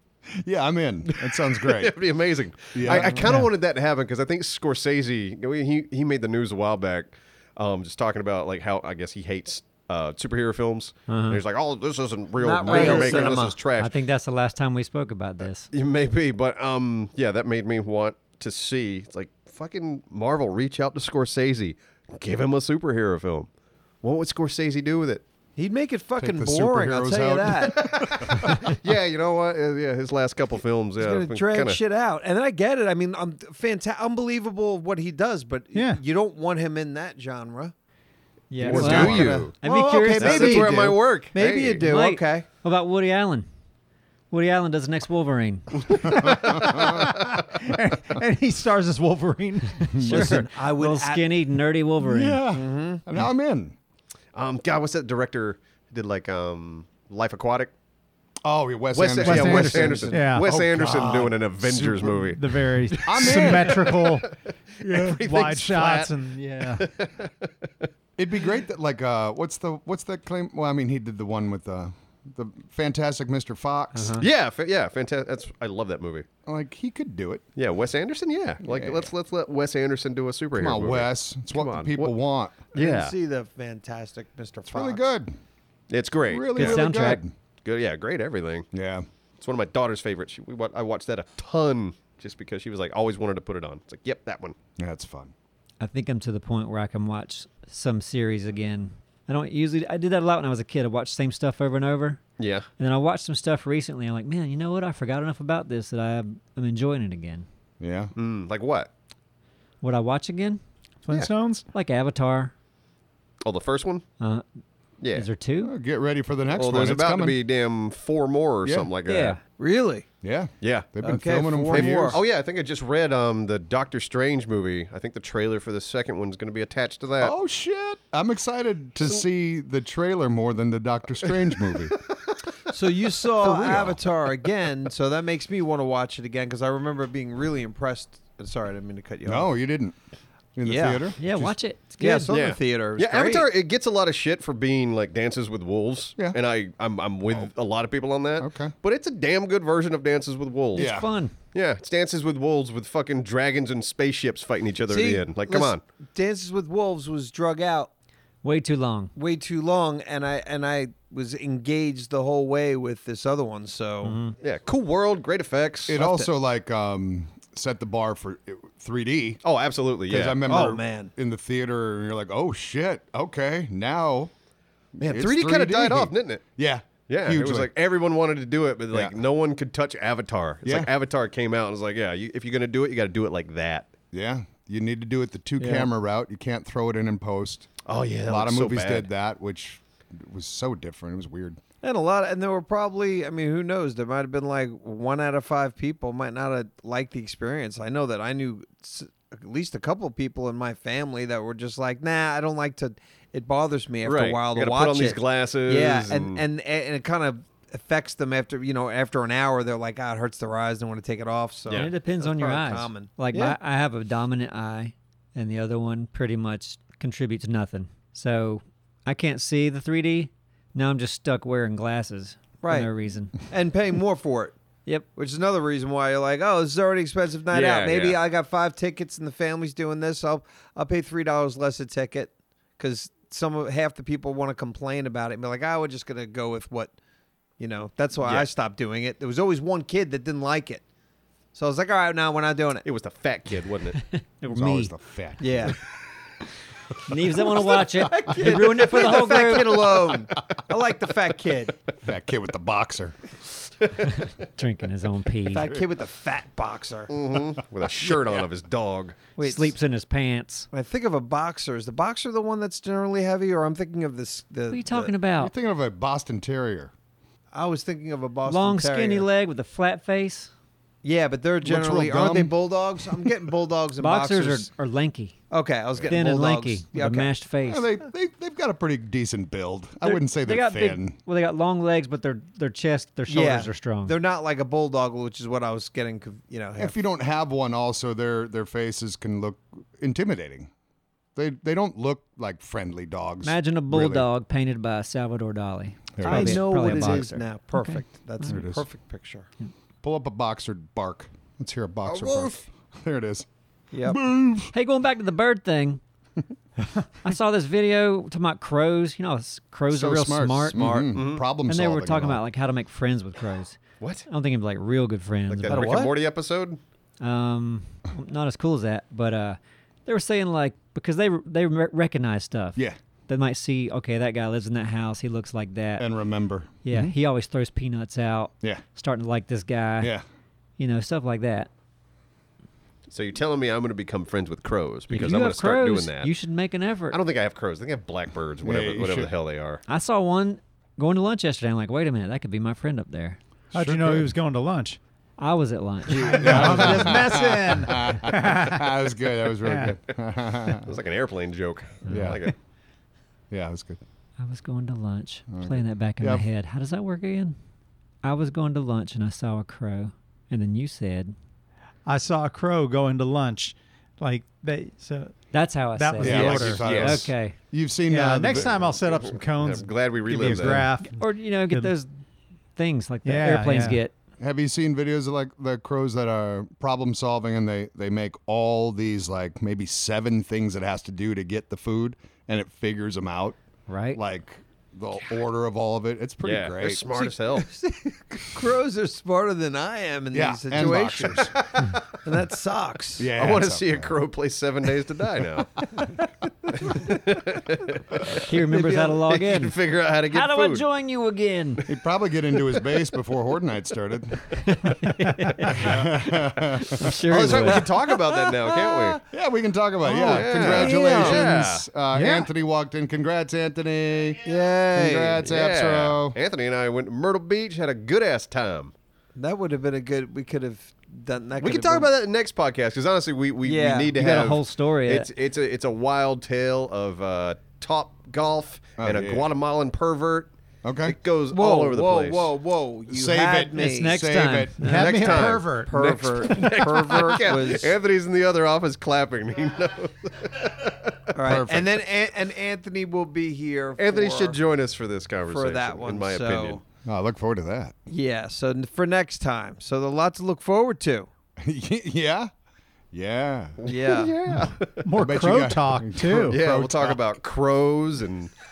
Yeah, I'm in. That sounds great. That'd be amazing. Yeah. I, I kind of wanted that to happen because I think Scorsese he he made the news a while back, um, just talking about like how I guess he hates uh, superhero films. Uh-huh. And he's like, oh, this isn't real Not movie real making. This cinema. is trash. I think that's the last time we spoke about this. It may be, but um, yeah, that made me want to see. It's like fucking Marvel, reach out to Scorsese, give him a superhero film. What would Scorsese do with it? He'd make it fucking the boring. I'll superheroes tell you out. that. yeah, you know what? Uh, yeah, his last couple films. Yeah, He's gonna drag shit out, and then I get it. I mean, I'm fantastic, unbelievable what he does, but Yeah. you don't want him in that genre. Yeah. Well, well, do you? I'd be Well, curious. okay, to That's, maybe that's you where it do. might work. Maybe Hey. you do. Mike, okay. What about Woody Allen? Woody Allen does the next Wolverine. and he stars as Wolverine. Listen, I would Little at- skinny, nerdy Wolverine. yeah. Mm-hmm. And I'm in. Um, God, what's that director who did like um Life Aquatic? Oh, yeah, Wes, Wes, Anderson. yeah, Wes Anderson. Anderson. Yeah. Wes Oh, Anderson God. doing an Avengers movie. the very I'm in. symmetrical wide Everything's shots flat. and yeah. It'd be great that like uh, what's the what's that claim? Well, I mean, he did the one with the the Fantastic Mr. Fox. Yeah, fa- yeah, fantastic. That's I love that movie. Like he could do it. Yeah, Wes Anderson. Yeah, like let's let's let Wes Anderson do a superhero. Come on, movie. Wes. It's Come what on. the people What- want. I Yeah, didn't see the fantastic Mr. Fox. It's really good. it's great. Really, Good really soundtrack. good. good. Yeah, great everything. Yeah. It's one of my daughter's favorites. She, we wa- I watched that a ton just because she was like always wanted to put it on. It's like, yep, that one. Yeah, it's fun. I think I'm to the point where I can watch some series again. I don't usually. I did that a lot when I was a kid. I watched the same stuff over and over. Yeah, And then I watched some stuff recently. I'm like, man, you know what? I forgot enough about this that I, am enjoying it again. Yeah. mm, like what? Would I watch again? Flintstones? Like Avatar. Oh, the first one. Uh, Yeah. Is there two? Well, get ready for the next well, one. there's It's about coming. to be damn four more or Yeah. something like that. Really? Yeah. Yeah. They've been Okay, filming them four for more. years. Oh yeah, I think I just read um the Doctor Strange movie. I think the trailer for the second one's going to be attached to that. Oh shit! I'm excited to see the trailer more than the Doctor Strange movie. So you saw Avatar again, so that makes me want to watch it again because I remember being really impressed. Sorry, I didn't mean to cut you no, off. you didn't. In the Yeah. theater. Yeah, watch it. It's good. Yeah, I saw it in Yeah. the theater. It was yeah, great. Avatar it gets a lot of shit for being like Dances with Wolves. Yeah. Oh. And I I'm I'm with a lot of people on that. Okay. But it's a damn good version of Dances with Wolves. Yeah. Fun. Yeah, it's Dances with Wolves with fucking dragons and spaceships fighting each other at See, the end. Like, come listen, on. Dances with Wolves was drug out Way too long. way too long, and I and I was engaged the whole way with this other one. So Yeah, cool world, great effects. It also like um, set the bar for it- 3D. oh, absolutely. Because Yeah. I remember Oh, man. in the theater, and you're like, oh shit, okay, now. Man, it's 3D, kind of 3D. died off, didn't it? Yeah. Yeah, it was hugely. like everyone wanted to do it, but like Yeah. no one could touch Avatar. It's Yeah. like Avatar came out and was like, yeah, you, if you're gonna do it, you got to do it like that. yeah, you need to do it the two camera route. You can't throw it in and post. Oh, yeah, that a lot of looks so movies bad. did that, which was so different. It was weird. and a lot, and there were probably I mean, who knows? There might have been like one out of five people might not have liked the experience. I know that I knew s- at least a couple people in my family that were just like, nah, I don't like to. It bothers me after Right. a while You to gotta watch put on it. these glasses. Yeah, and and and it kind of affects them after you know after an hour. They're like, ah, it hurts their eyes. They want to take it off. So Yeah. And it depends That's on your probably eyes. common. Like Yeah. my, I have a dominant eye, and the other one pretty much contributes nothing. So I can't see the 3D. Now I'm just stuck wearing glasses Right. for no reason. and pay more for it. yep. Which is another reason why you're like, oh, this is already an expensive night Yeah, out. Maybe yeah. I got five tickets and the family's doing this. I'll I'll pay three dollars less a ticket because some of half the people want to complain about it and be like, oh, we're just gonna go with what, you know. That's why Yeah. I stopped doing it. There was always one kid that didn't like it, so I was like, all right, now we're not doing it it. was the fat kid, wasn't it? It was always the fat. Yeah, Neves didn't want to watch it. He ruined it for the whole fat kid group. alone. I like the fat kid. That kid with the boxer. Drinking his own pee. Fat kid with the fat boxer. Mm. With a shirt on of his dog. Wait, Sleeps in his pants. When I think of a boxer, is the boxer the one that's generally heavy, or I'm thinking of this? The, What are you talking about? Oh. You're thinking of a Boston Terrier. I was thinking of a Boston Long, Terrier. skinny leg with a flat face. Yeah, but they're real generally aren't they dumb. bulldogs? I'm getting bulldogs and Boxers, boxers. are, are lanky, okay, I was getting thin and bulldogs. lanky, with Yeah, a okay. mashed face. Yeah, they, they, they've got a pretty decent build. I wouldn't say they they're got thin. big. Well, they got long legs, but their their chest, their shoulders yeah, are strong. They're not like a bulldog, which is what I was getting. conf- You know, half- If you don't have one, also their their faces can look intimidating. They they don't look like friendly dogs. Imagine a really. bulldog painted by Salvador Dali. There it I is. know probably what a it is boxer. now. Perfect. That's a it is. perfect picture. Pull up a boxer bark. Let's hear a boxer bark. There it is. Yep. Hey, going back to the bird thing. I saw this video talking about crows. You know, s- crows so are real smart, smart, Mm-hmm. Mhm. Mm-hmm. problem and they solving. were talking and all. about like how to make friends with crows. What? I don't think it'd be like real good friends. Like but- that Rick what? and Morty episode? Um, not as cool as that, but uh, they were saying like because they they re- recognize stuff. Yeah. they might see okay that guy lives in that house. He looks like that. and remember. yeah, mm-hmm. he always throws peanuts out. Yeah. starting to like this guy. Yeah. you know stuff like that. So you're telling me I'm going to become friends with crows because if you I'm going have to start crows, doing that. you should make an effort. I don't think I have crows. I think I have blackbirds, whatever, you whatever the should. hell they are. I saw one going to lunch yesterday. I'm like, wait a minute, that could be my friend up there. How'd you know he was going to lunch? I was at lunch. Just messing. that was good. That was really good. It was like an airplane joke. Yeah. I like it. Yeah, that was good. I was going to lunch. Playing that back in Yeah. my head. How does that work again? I was going to lunch and I saw a crow, and then you said I saw a crow going to lunch. Like they so that's how I That said was it. the Yeah, order. like you Yes. Okay. You've seen yeah, uh, the next vi- time I'll set up some cones. I'm glad we give you a relived that. graph. Or you know, get Good. those things like the Yeah, airplanes yeah. get. Have you seen videos of like the crows that are problem solving and they they make all these like maybe seven things it has to do to get the food and it figures them out Right. like the order of all of it. It's pretty Yeah, great. they're smart as hell. Crows are smarter than I am in Yeah, these and situations, boxers. and, that sucks. yeah, I want to it's see a up there. crow play Seven Days to Die now. He remembers how to log You can in. figure out how to get How do I food. Oh, join you again? He'd probably get into his base before Horde Night started. I'm sure. Oh, he that's right. We would. can talk about that now, can't we? Yeah, we can talk about. it. yeah, yeah. congratulations, Uh, Yeah. Anthony walked in. Congrats, Anthony. Yay. Congrats, Yeah. Absro. Anthony and I went to Myrtle Beach, had a good ass time. That would have been a good. We could have done that. We can could talk have about that in the next podcast because honestly, we, we, Yeah. we need to You have got a whole story. It's it's a it's a wild tale of uh, top golf and a yeah. Guatemalan pervert. Okay. it goes been- Whoa, all over the whoa, place. whoa, whoa! You Save had it. me. It's next Save time. it. Have Next me a time. pervert. Pervert. pervert Yeah, was Anthony's in the other office clapping. He knows. all right. Perfect. And then An- and Anthony will be here. Anthony for- should join us for this conversation. for that one. in my so, opinion. Oh, I look forward to that. Yeah. So n- for next time. So there's a lot to look forward to. yeah, yeah. Yeah. More bet you crow got- talk too. Yeah, we'll talk about crows and